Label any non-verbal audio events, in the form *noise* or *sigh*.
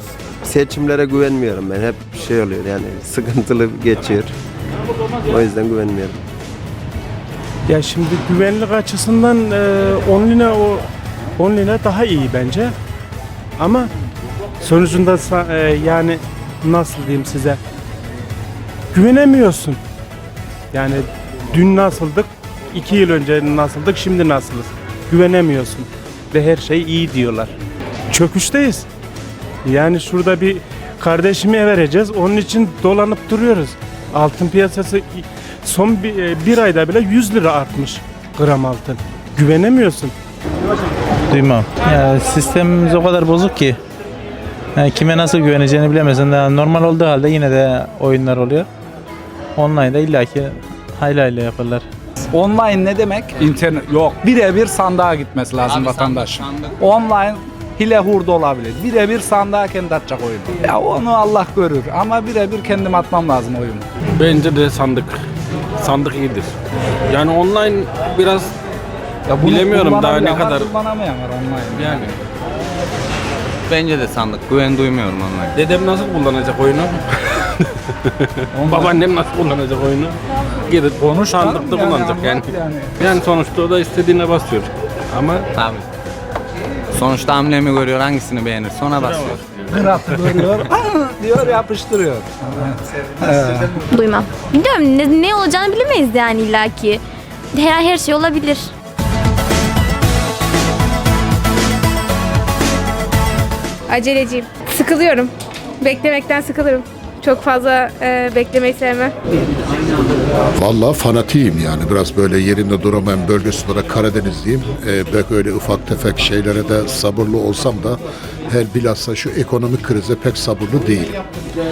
seçimlere güvenmiyorum ben. Hep şey oluyor yani sıkıntılı geçiyor. O yüzden güvenmiyorum. Ya şimdi güvenlik açısından e, online o online daha iyi bence. Ama sonucunda e, yani nasıl diyeyim size güvenemiyorsun. Yani dün nasıldık, iki yıl önce nasıldık, şimdi nasılız? Güvenemiyorsun ve her şey iyi diyorlar. Çöküşteyiz. Yani şurada bir kardeşimi vereceğiz. Onun için dolanıp duruyoruz. Altın piyasası son bir, e, bir ayda bile 100 lira artmış gram altın. Güvenemiyorsun. Duymam. Ya sistemimiz o kadar bozuk ki. Yani kime nasıl güveneceğini bilemezsin. Daha normal olduğu halde yine de oyunlar oluyor. Online'da illaki hayli hayli yaparlar. Online ne demek? İnternet yok. Birebir sandığa gitmesi lazım vatandaş. Online hile hurda olabilir. Birebir sandığa kendi atacak oyunu. Ya onu Allah görür ama birebir kendim atmam lazım oyunu. Bence de sandık. Sandık iyidir. Yani online biraz Ya bunu Bilemiyorum daha ne kadar- Kullanamayan var online. yani. Bence de sandık. Güven duymuyorum online. Dedem nasıl kullanacak oyunu? *laughs* Babaannem nasıl kullanacak oyunu? Gidip Konuş sandıkta canım, kullanacak yani. yani. Yani sonuçta o da istediğine basıyor. Ama Tabii. Sonuçta hamlemi görüyor hangisini beğenir sonra basıyor. Grafı görüyor, *laughs* "Aa!" diyor yapıştırıyor. Duymam. Bilmiyorum ne, ne olacağını bilemeyiz yani illaki. Her, her şey olabilir. Aceleciyim. Sıkılıyorum. Beklemekten sıkılırım. Çok fazla e, beklemeyi sevmem. Vallahi fanatiyim yani biraz böyle yerinde duramayan bölgesi olarak Karadenizliyim. Ee, belki öyle ufak tefek şeylere de sabırlı olsam da her bilhassa şu ekonomik krize pek sabırlı değilim.